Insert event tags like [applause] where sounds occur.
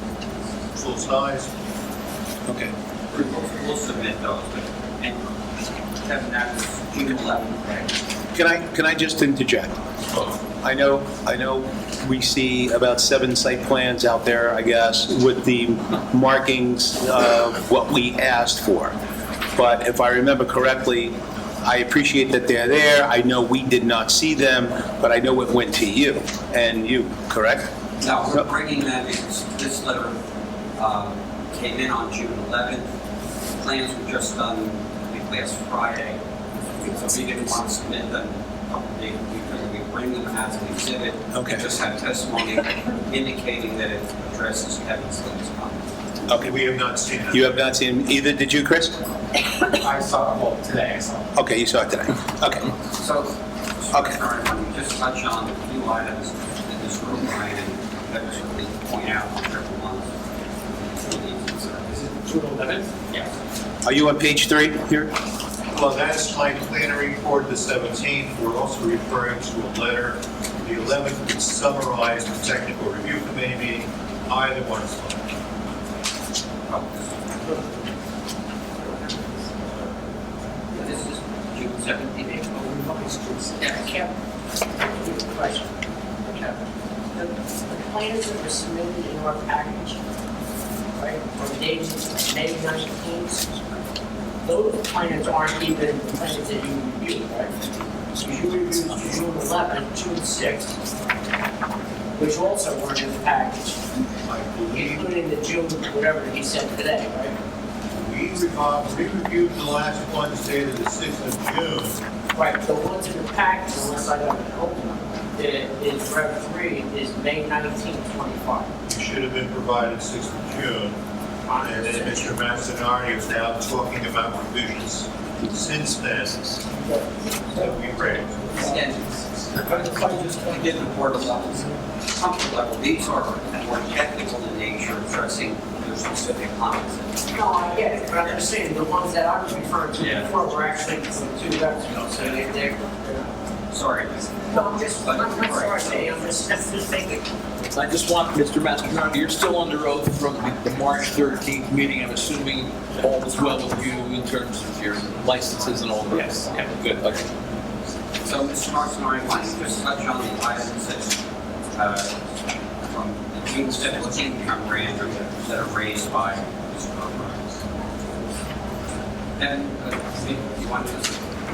actual size, Okay. We'll submit those, but, and Kevin, that's June eleventh, right? Can I, can I just interject? I know, I know we see about seven site plans out there, I guess, with the markings of what we asked for. But if I remember correctly, I appreciate that they're there. I know we did not see them, but I know it went to you and you, correct? No, No. we're bringing them in, this letter, um, came in on June eleventh. Plans were just done, I think, last Friday. So we didn't want to submit them, we, we we bring them as an exhibit. Okay. We Just have testimony indicating that it addresses Kevin's latest comments. Okay. we have not seen it. You have not seen either, did you, Chris? [coughs] I saw, well, today I saw. Okay, you saw it today. Okay. So, Okay. sorry, let me just touch on a few items in this room, Ryan, and that we should point out on every one. Is it June eleventh? Yes. Are you on page three here? Well, that's my planner report, the 17th. We're also referring to a letter, the 11th, which summarized the technical review committee meeting. Either one is fine. Oh, This is June seventeenth. Yeah, Kevin, good question. Kevin, The the plans that were submitted in our package, right, from dated May nineteenth, those plans aren't even the plans that you reviewed, right? So you reviewed June eleventh, June sixth, which also weren't in the package, I believe including the June, whatever he said today, right? we revo- we reviewed the last ones dated the 6th of June. Right, the ones in the package, unless I got it open, that is, rep three is May nineteenth, twenty-five. It should have been provided 6th of June. And then Mr. Mastinardi is now talking about revisions since then that we raised. Again, but if I just point in the board level, comfort level, these are more technical in nature, addressing your specific comments. No, I get it, but I'm just saying, the ones that I was referring to Yeah. before were actually from two reps ago, so they, they're. Sorry. No, I'm just, I'm But- not sorry, Dave, I'm just, that's just thinking. I just want, Mr. Mastriano, you're still under oath from the March 13th meeting. I'm assuming all is well with you in terms of your licenses and all that? Yes. Okay, good, okay. So, Mr. Marson, I want to just touch on the items that, uh, from the June seventeenth memorandum that are raised by Mr. Burrows. And, uh, do you want to just